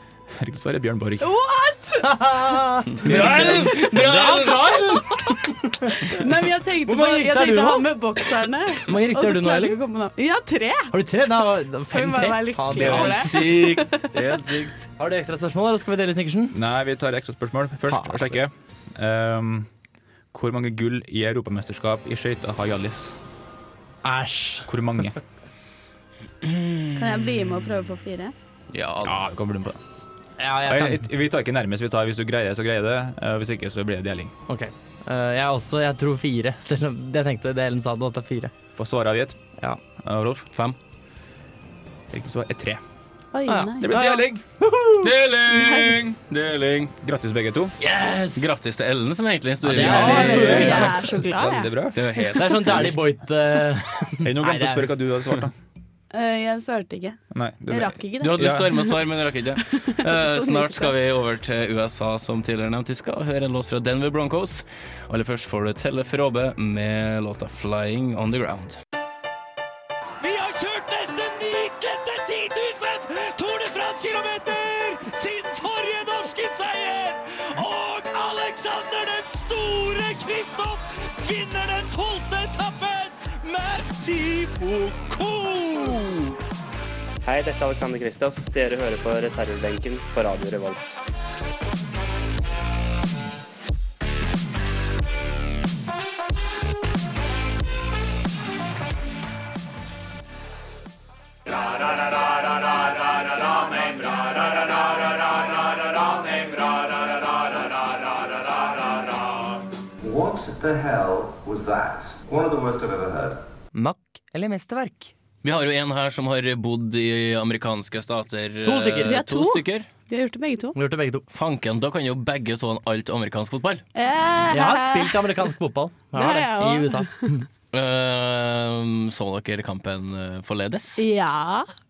Riktig svar er Bjørn Borg. Nei, men jeg tenkte på Hvor mange riktig jeg er du tenkte nå? han med bokserne. Hvor mange og riktige så har du nå, klarte jeg Ellie? ikke å komme på navn. Ja, tre! Har du tre? Da, da- fem, Hun var tre. veldig Faen, lykkelig over det det. Sykt. var helt sykt. Har du ekstra spørsmål, eller skal vi dele snickersen? Nei, vi tar ekstra spørsmål først og sjekker. Ehm, hvor mange gull i europamesterskap i skøyter har Hjallis? Æsj. Hvor mange? Kan jeg bli med og prøve å få fire? Ja, Ja, vi kan bli med på det. Ja, Nei, jeg kan. jeg- Vi tar ikke nærmest. Vi tar hvis du greier, så greier det. Eh, Hvis ikke, så blir det deling. OK. Eh, jeg også. Jeg tror fire. Selv om jeg tenkte det Ellen sa, det er fire. Få svaret avgitt. Ja. Eh, Rolf, fem. riktig svar er tre. Oi, Ja, nei. Det blir Ja, ja. deling. Deling! Deling. Grattis, begge to. Yes! Grattis til Ellen, som egentlig er en stor Ja, det er vinner. veldig stor jeg er så glad, Veldig jeg. bra. Det er jo helt Det er sånn Dæhlie Boit eh, Jeg nå Nei, glemte det å er- spørre hva du hadde svart, da. Eh, jeg svarte ikke. Nei, du, Jeg rakk ikke Du det. hadde lyst til å være med og svare, men det rakk jeg ikke. Eh, Sånn gikk snart det. skal vi over til USA, som tidligere nevnt. Vi skal høre en låt fra Denver Broncos. Aller først får du Telle Fråbe med låta 'Flying On The Ground'. Vi har kjørt nesten nykleste 10 000 Tour de France-kilometer siden forrige norske seier! Og Alexander den store Kristoff vinner den tolvte etappen med Siboko! Hei, dette er Alexander Kristoff. Dere hører på reservebenken på Radio Revolt. What the hell was that? One of the worst I've ever heard. Makk eller mesterverk? Vi har jo en her som har bodd i amerikanske stater. To stykker. eh, Vi er to. to. stykker. Vi har gjort det begge to. Vi har gjort det begge to. Fanken, da kan jo begge to en alt amerikansk fotball. Eh, Jeg har spilt amerikansk fotball Det har jeg i også. USA. Eh, så dere kampen eh, forledes? Ja,